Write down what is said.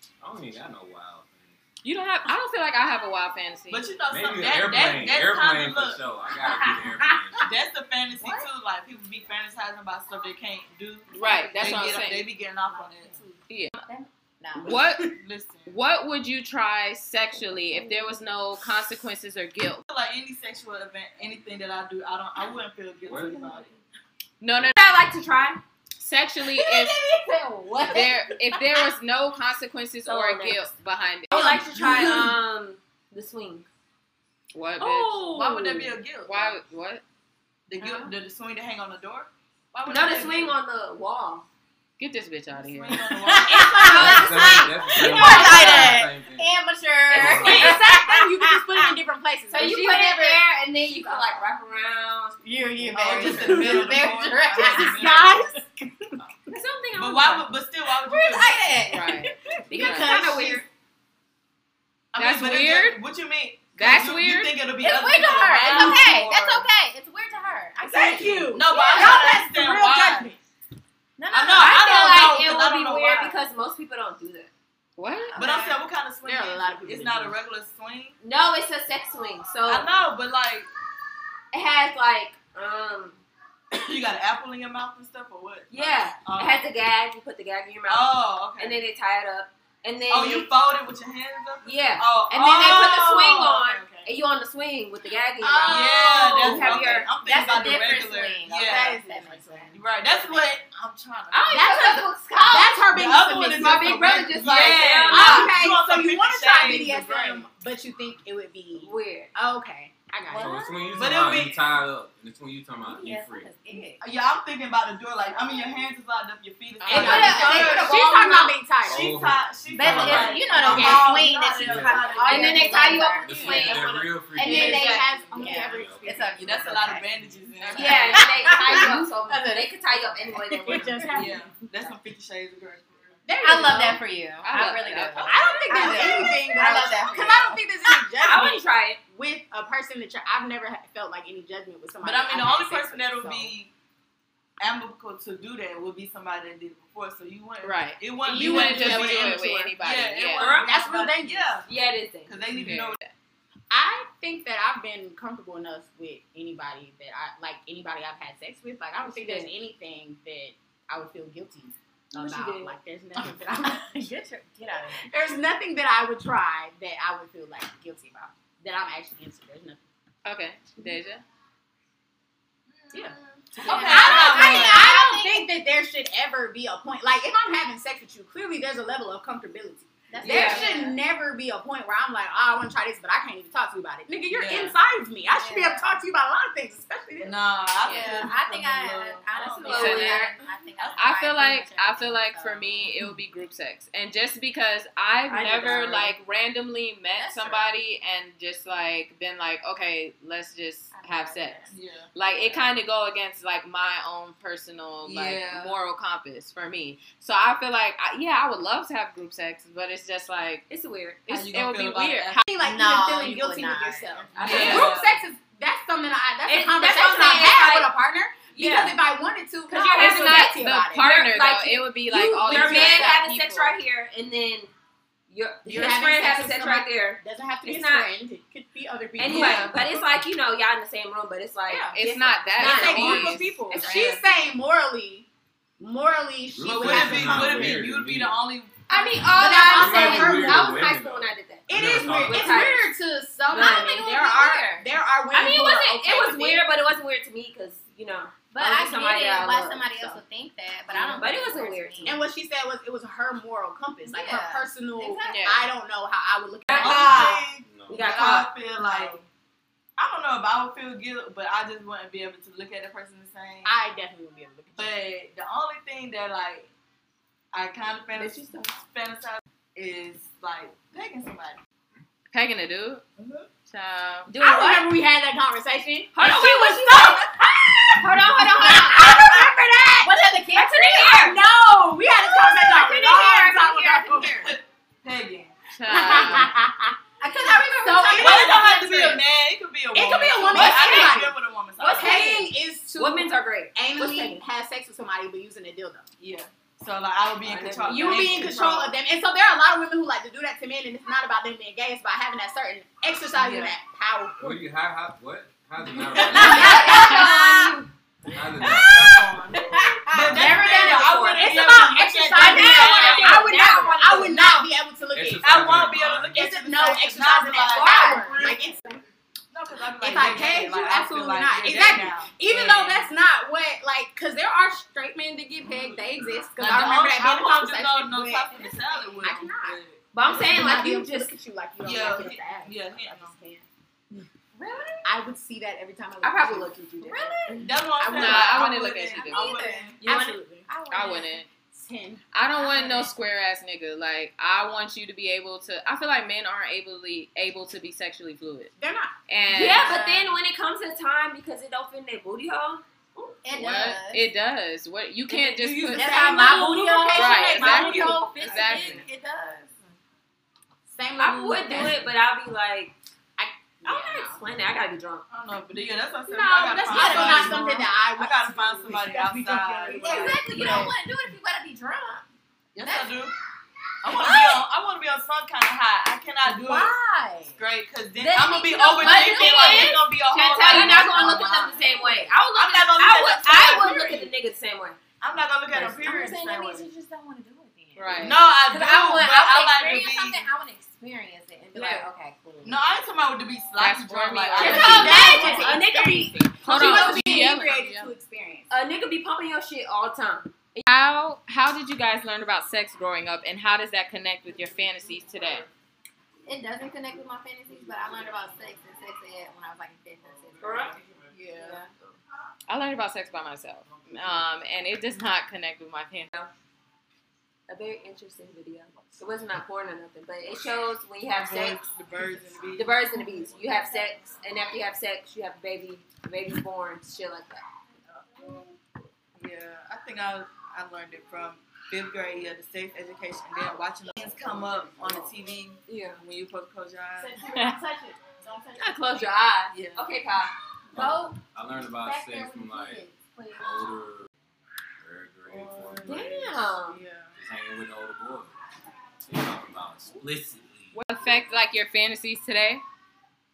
I don't even got no wild. thing. You don't have. I don't feel like I have a wild fantasy. But you know something. Maybe an Oh, That, that, airplane. that's kind airplane of for look. sure. I gotta get an airplane. That's the fantasy too. Like people be fantasizing about stuff they can't do. Right, that's they what I'm get, saying. They be getting off on that too. No. what Listen, I What would you try sexually if there was no consequences or guilt? feel like any sexual event, anything that I do, I don't, I wouldn't feel guilty about it. No, no. no. I like to try. Sexually, if what? there if there was no consequences So or next. guilt behind it, I would like to try um the swing. what? Bitch? Oh, Why would there be a guilt? Why? What? The guilt, the, the swing to hang on the door. Why Oh, would No, there the be a swing guilt? on the wall. Get this bitch out of The here. swing on the wall. That's the same- that's the same- You that's the like same thing. Amateur. It's It's the same thing. You can just put it in different places. So But you she put it never- there, and then you can like wrap around. Yeah, yeah, Oh, very just in true. the middle of the Very corner. true. Just in This is the middle. nice. That's something I But would why try. would? But still, why would Where's you? feel- I at? Right. because it's Right. kind of weird. That's but it's weird? Just, what you mean? 'Cause That's you, You weird? think it'll be It's other weird to people her. It's around okay. or- That's okay. It's weird to her. I Thank you. No, but Y'all, I don't that's the understand real why. judgment. No, no, I know. no. I don't know, I feel like 'cause I it don't would know be weird why. because most people don't do that. What? But I'm saying, what kind of swing? There are a is lot it? of people It's that not do a it. regular swing. No, it's a sex swing. So I know, but like, it has like um you got an apple in your mouth and stuff, or what? yeah, Oh. it has a gag. You put the gag in your mouth, Oh, okay. and then they tie it up, and then oh, you fold it with your hands up. yeah, Oh, And then they put the oh, swing on. okay, okay. and you on the swing with the gag in your mouth. Yeah, that's you have okay. your- I'm thinking That's about a the different regular. swing. Yeah, Okay. That is a different swing. right. That's what I'm trying to. I That's don't even know a- what it's called. That's her the being other one is submissive. like big a brother reg- just like, yeah. Ah, damn, Okay, You want so some you Fifty want to try Shades of Grey. BDSM, but you think it would be weird. okay. I So got you. it's when you talking But about it'll be- you tied up, and it's when you talking about you Yes, free. that is it. Yeah, I'm thinking about the door. Like, I mean, your hands is lined up, your feet Oh, is lined yeah, up. they could've She's talking balled them about out. being tied. She's tied. She's That's- talking about. you know those Okay. damn queen that she Yeah. tied. And then they tie you up The with free, swing. that real free. And then they Yeah. have only Yeah. every It's a, Yeah, that's a lot of bandages in there. Yeah, and they tie you up. So They could tie you up anyway they It want. just happened. Yeah, that's some Fifty Shades of Grey. I love that for you. I, love really do. that. I don't think there's I do. anything that I love that for because you. I don't think there's any I judgment wouldn't try it. with a person that you're, I've never ha- felt like any judgment with somebody. But I mean, I've the only had sex person with, that would so. be amicable to do that would be somebody that did it before. So you wouldn't. Right. It wouldn't. You be wouldn't that just would do it be with amateur. anybody, Yeah, yeah. It wouldn't be That's real somebody- dangerous. Yeah, Yeah, it is. dangerous. because they need to know. I think that I've been comfortable enough with anybody that I like anybody I've had sex with. Like I don't think there's anything that I would feel guilty What you about. did? Like there's nothing that I Get, your, get out of here. there's nothing that I would try that I would feel like guilty about. That I'm actually into. There's nothing. Okay, Deja. Yeah. Okay. I don't, I, mean, I don't think that there should ever be a point. Like if I'm having sex with you, clearly there's a level of comfortability. That's There Yeah. should never be a point where I'm like, oh, I want to try this, but I can't even talk to you about it. Nigga, you're Yeah. inside of me. I should be Yeah. able to talk to you about a lot of things, especially this. No, I Yeah, feel I think I something low. honestly, You said I, that. I think I, I feel tried like pretty I much feel like everything, for so. me it would be group sex, and just because I've I did that never already. like randomly met That's true. somebody and just like been like, okay, let's just I have tried sex. that. Yeah. Like it kind of go against like my own personal like Yeah. moral compass for me. So I feel like I, yeah, I would love to have group sex, but it's just like It's weird. it's, you it gonna would feel be about weird. that? How- I mean, like No, even feeling you guilty would with not. yourself. I Yeah. mean, Group sex is that's something I that's a It's- that's conversation what I'm I saying. have It's with a partner because Yeah. if I wanted to, because you're It's having not sex the about it. partner You're, though. like, it would be like you- all your these man different having people. sex right here, and then your your You're having friend sex having with sex somebody- right there. Doesn't have to be It's a not- friend. It could be other people. Anyway, but it's like you know, y'all in the same room, but it's like Yeah. It's different. not that. It's Not a it group is. of people. It's She's saying morally, morally, she But But would would that's it be? have not Would it weird be? to You would be me. the only. I mean, all that But that's I'm not saying weird to is I was women, high school when I did that. It is Never weird. thought It's about it. weird to Oh, I some don't think women. it There would be are weird. there are women. I mean, it who are wasn't. okay It was with weird, but it wasn't weird to me because you know. But I I was get with somebody it that I why love, somebody else so. would think that, but I don't. But think it was a works weird for to me. me. And what she said was it was her moral compass, like Yeah. her personal. Exactly. Yeah. I don't know how I would look The at it. only thing No. We got I feel like I don't know if I would feel guilt, but I just wouldn't be able to look at the person the same. I definitely would be able to look at but the only thing that like I kind of fantasize, fantasize is like taking somebody. Pegging a dude. Mhm. Child. you. I remember we had that conversation. Hold on, wait, And she what was she so- said? Hold on, hold on, hold on. I remember that. What are the kids? That's in here. No, we had this conversation. I a couldn't long hear, I time couldn't hear, I ago. couldn't hear. Taking. Child. Because I remember So talking about Well, it it don't have to be a sex. man. It could be a woman. It could be a woman, But I anybody. can't deal with a woman. So What's I can't- Pegging is to Women's are great. What's pegging? anally have sex with somebody but using a dildo. Yeah. So like I would be in control. You be in control of them. And so there are a lot of women who like to do that to men, and it's not about them being gay, it's about having that certain exercise Yeah. of that power. What do you? How? How? What? How's it not? How's it not? But Never never done I it before. wouldn't It's be able to about look at exercising them. that power. I would Now I not, wanna I do would it. not be able to look at it. Exercise I won't be able to look at It's you. a, the no same. It's not exercising that about- power. Like it's No, 'cause I'd be If like, I yeah, can't, like, you I feel absolutely like not. you're Exactly. dead now. even though that's not what like, cause there are straight men that get pegged, they exist. Cause Like, I the remember only- that being I a want to conversation. know no with- top of the salad with I him, cannot. But I'm saying, Not like, be you able to just. look at you like you don't Yeah, like it he- to ask. yeah, I he- just can't. Really? I would see that every time I look I at probably you. look at you. different. but That's what I'm I saying. wouldn't- like, I wouldn't look at you I either. wouldn't. You wanna- Absolutely. I wouldn't. Ten. I don't want no square ass nigga. Like I want you to be able to. I feel like men aren't ably able to be sexually fluid. They're not. And Yeah, but then when it comes to time, because it don't fit in their booty hole, It what? does. It does. What you can't just You put. use that's how my booty hole. Right, my exactly. booty hole fits Exactly. in. It does. Same. I level would do as- it, but I'd be like, I don't Yeah, gotta explain it. I gotta be drunk. I don't know, but yeah, that's what I'm saying. No, I gotta that's find also not somebody. something that I I would. gotta find somebody outside. Exactly. You Yeah. don't want to do it if you gotta be drunk. Yes, I do. I want to be on. I want to be on some kind of high. I cannot do it. Why? It's great, cause then That I'm means gonna be you don't overthinking. budget Like it. it's gonna be a whole. Chantel, you're lot not of- gonna look at them the same way. I would look I'm at. not I gonna look would. at I them the would same look at way. the nigga the same way. I'm not gonna look at them. I'm Period. saying that the same means way. you just don't want to do it then. Right. No, Because I do. But I want. I I like would to Experience be. something, I want to experience it and be Yeah. like, okay, cool. No, I ain't talking about to be That's sloppy for drunk. me. Like, Just I- imagine a nigga be Hold She on. wasn't she being yelling. inebriated to experience. a nigga be pumping your shit all the time. How how did you guys learn about sex growing up, and how does that connect with your fantasies today? it doesn't connect with my fantasies, but I learned about sex and sex ed when I was like in fifth and sixth. Correct. grade. Yeah. I learned about sex by myself, um, and it does not connect with my pants. A very interesting video. It wasn't not porn or nothing, but it shows when you have sex, The birds and the bees. the birds and the bees. You have sex, and after you have sex, you have a baby. The baby's born, shit like that. Yeah, I think I I learned it from fifth grade, yeah, the sex education, and then watching things come up on the TV Yeah. when you supposed to close your eyes. Don't it. Gotta close your eyes. Yeah. Okay, Kyle. Go Oh, I learned about Back there sex with from the like kids, please. older, third grade, fourth grade. Damn. Yeah. Just hanging with the older boys. You talking about explicitly. What affect like your fantasies today?